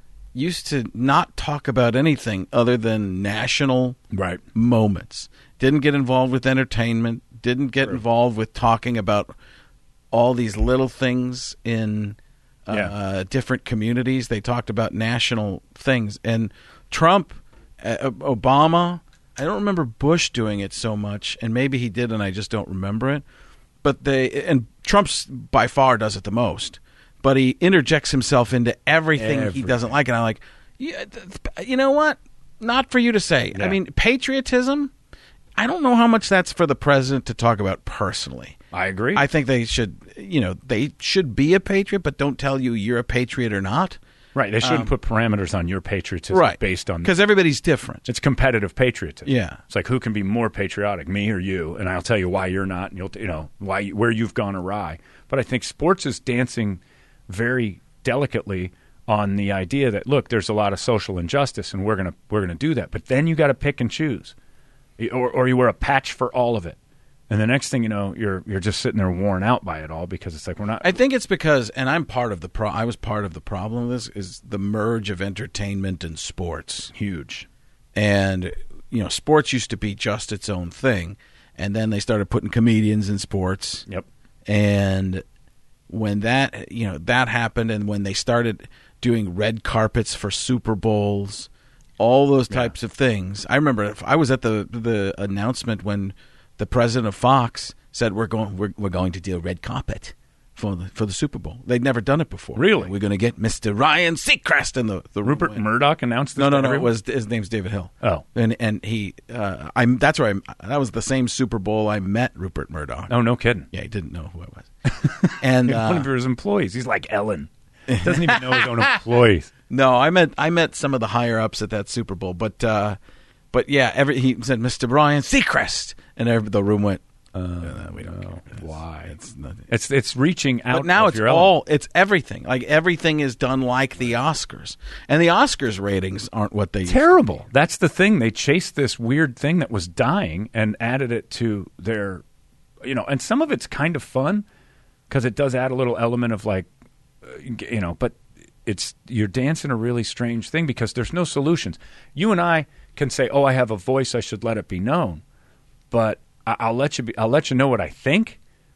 used to not talk about anything other than national Right. moments. Didn't get involved with entertainment, didn't get involved with talking about all these little things in uh, Yeah. different communities. They talked about national things. And Trump, uh, Obama, I don't remember Bush doing it so much, and maybe he did, and I just don't remember it. But they and Trump's by far does it the most. But he interjects himself into everything, he doesn't like, and I'm like, yeah, th- th- you know what? Not for you to say. I mean, patriotism. I don't know how much that's for the president to talk about personally. I agree. I think they should, you know, they should be a patriot, but don't tell you you're a patriot or not. right. They Um, shouldn't put parameters on your patriotism based on because everybody's different. It's competitive patriotism. Yeah. It's like who can be more patriotic, me or you? And I'll tell you why you're not, and you'll you know why you, where you've gone awry. But I think sports is dancing very delicately on the idea that look, there's a lot of social injustice, and we're gonna we're gonna do that. But then you got to pick and choose, or or you wear a patch for all of it. And the next thing you know, you're you're just sitting there worn out by it all because it's like we're not. I think it's because, and I'm part of the pro. I was part of the problem. Of this is the merge of entertainment and sports. Huge, and you know, sports used to be just its own thing, and then they started putting comedians in sports. Yep. And when that you know that happened, and when they started doing red carpets for Super Bowls, all those types of things. I remember I was at the the announcement when the president of Fox said we're going we're, we're going to do a red carpet for the for the Super Bowl. They'd never done it before. Really? We're going to get Mr. Ryan Seacrest in the the Rupert room. Murdoch announced this. No, no, to no. It everyone? was his name's David Hill. Oh. and and he, uh, I'm. That's where I'm. That was the same Super Bowl I met Rupert Murdoch. Oh, no kidding. Yeah, he didn't know who I was. And One uh, of his employees. He's like Ellen. Doesn't even know his own employees. no, I met I met some of the higher ups at that Super Bowl, but uh, but yeah, every he said Mr. Brian Seacrest, and every, the room went. Uh, we don't care. Why? It's nothing. It's it's reaching out. But now of it's your element. all it's everything. Like everything is done like the Oscars, and the Oscars ratings aren't what they terrible. That's the thing. They chased this weird thing that was dying and added it to their, you know, and some of it's kind of fun because it does add a little element of like, uh, you know, but it's you're dancing a really strange thing because there's no solutions. You and I can say, "Oh, I have a voice. I should let it be known," but I- I'll let you be. I'll let you know what I think.